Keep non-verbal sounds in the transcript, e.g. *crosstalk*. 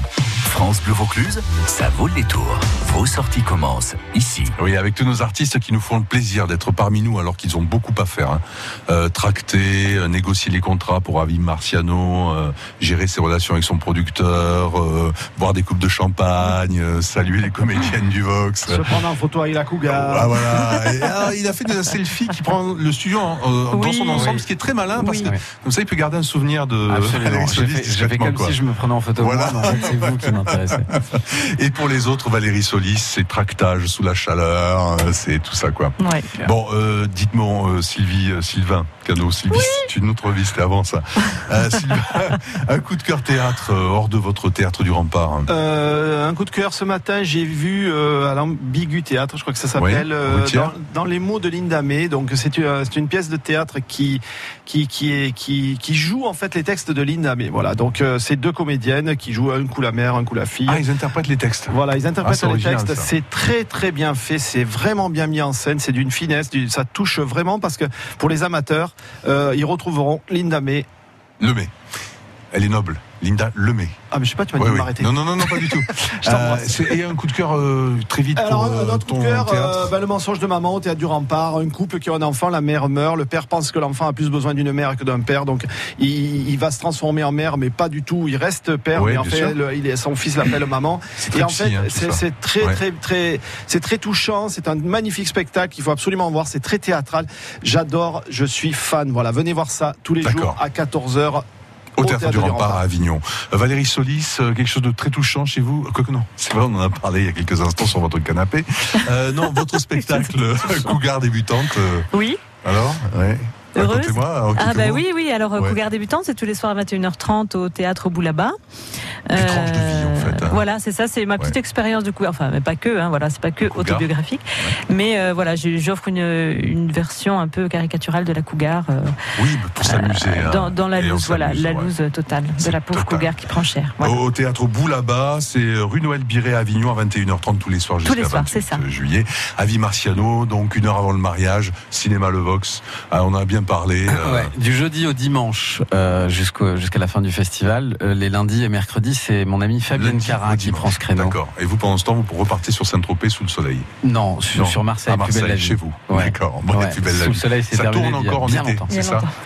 France Bleu Vaucluse, ça Bah, vaut le détour. Vos sorties commencent ici. Oui, avec tous nos artistes qui nous font le plaisir d'être parmi nous alors qu'ils ont beaucoup à faire. hein. Euh, tracter, euh, négocier les contrats pour Avi Marciano, euh, gérer ses relations avec son producteur, euh, boire des coupes de champagne, euh, saluer les comédiennes du Vox. Se prendre en photo avec la cougar. Ah, voilà. Et, ah, il a fait de la selfie qui prend le studio en- euh, dans son ensemble, ce qui est très malin parce que comme ça il peut garder un souvenir de. *laughs* Absolument. Alex J'ai Solis fait, j'ai fait discrètement, comme quoi. si je me prenais en photo. Voilà. moi, mais en fait, c'est *laughs* vous qui m'intéressez. Et pour les autres, Valérie Solis, c'est tractage sous la chaleur, euh, c'est tout ça quoi. Ouais. Bon, euh, dites-moi euh, Sylvie, euh, Sylvain, cadeau, Sylvie. C'est une autre vie, c'était avant ça. Euh, Sylvain, un coup de cœur théâtre euh, hors de votre théâtre du rempart. hein. Euh, un coup de cœur ce matin, j'ai vu euh, à l'ambigu théâtre, je crois que ça s'appelle, Oui, euh, Routière. dans, dans les mots de Linda May. Donc c'est une, c'est une pièce de théâtre qui qui qui est qui qui joue en fait les textes de Linda May. Voilà, donc euh, c'est deux comédiennes qui jouent un coup la mère, un coup la fille. Ah, ils interprètent les textes. Voilà, ils interprètent Ah, c'est les original, textes. ça. C'est très très bien fait. C'est vraiment bien mis en scène. C'est d'une finesse. du- ça touche vraiment parce que pour les amateurs, euh, ils retrouveront Linda May. Lemay. Elle est noble. Linda Lemay. Ah, mais je sais pas, tu m'as dit Ouais, de oui. m'arrêter. Non, non, non, non, pas du tout. *laughs* Je t'embrasse. Euh, c'est- et un coup de cœur euh, très vite Alors, pour un euh, autre coup ton de cœur, théâtre. euh, bah, le mensonge de maman au théâtre du rempart. Un couple qui a un enfant, la mère meurt. Le père pense que l'enfant a plus besoin d'une mère que d'un père. Donc, il, il va se transformer en mère, mais pas du tout. Il reste père, Ouais, mais en bien fait, sûr. le- il est- son fils l'appelle *coughs* maman. C'est Et très en psy, fait, hein, tout c'est ça. c'est très, Ouais. très, très, c'est très touchant. C'est un magnifique spectacle qu'il faut absolument voir. C'est très théâtral. J'adore. Je suis fan. Voilà. Venez voir ça tous les jours à 14h. Au théâtre du rempart à Avignon. Euh, Valérie Solis, euh, quelque chose de très touchant chez vous Quoique non, c'est vrai, on en a parlé il y a quelques instants sur votre canapé. Euh, non, votre spectacle euh, Cougar débutante. euh, Oui. Alors ouais. Heureuse Racontez-moi. en Ah quelques bah mots. oui, oui. Alors, hein, Ouais. Cougar débutant, c'est tous les soirs à 21h30 au théâtre Boulaba. Euh, tranches de vie, en fait, hein. Voilà, c'est ça, c'est ma petite Ouais. expérience de Cougar. Enfin, mais pas que, hein, voilà, c'est pas que Cougar. autobiographique. Mais euh, voilà, j'ai- j'offre une, une version un peu caricaturale de la Cougar. euh, Oui, mais pour s'amuser. hein. dans, dans la Et on loose, voilà, s'amuse, la ouais. loose totale de la pauvre Cougar qui prend cher. Au théâtre Boulaba, c'est euh, rue Noël Biré à Avignon à 21h30 tous les soirs Tous les jusqu'à soirs, c'est 28 ça. juillet. Avis Marciano, donc une heure avant le mariage, cinéma Le Vox. Ah, on en a bien parlé. euh, Ah Ouais, du jeudi au dimanche euh, jusqu'au- jusqu'à la fin du festival, euh, les lundis et mercredis, c'est mon ami Fabienne Cara qui prend ce créneau. D'accord. Et vous, pendant ce temps, vous repartez sur Saint-Tropez sous le soleil Non, sur, Non. sur Marseille, À plus belle la Marseille, vie. chez vous. Ouais. D'accord. Bon, Ouais. plus belle la Sous le vie. soleil, c'est Ça terminé tourne il y a encore en bien été, longtemps. c'est Il y a ça longtemps.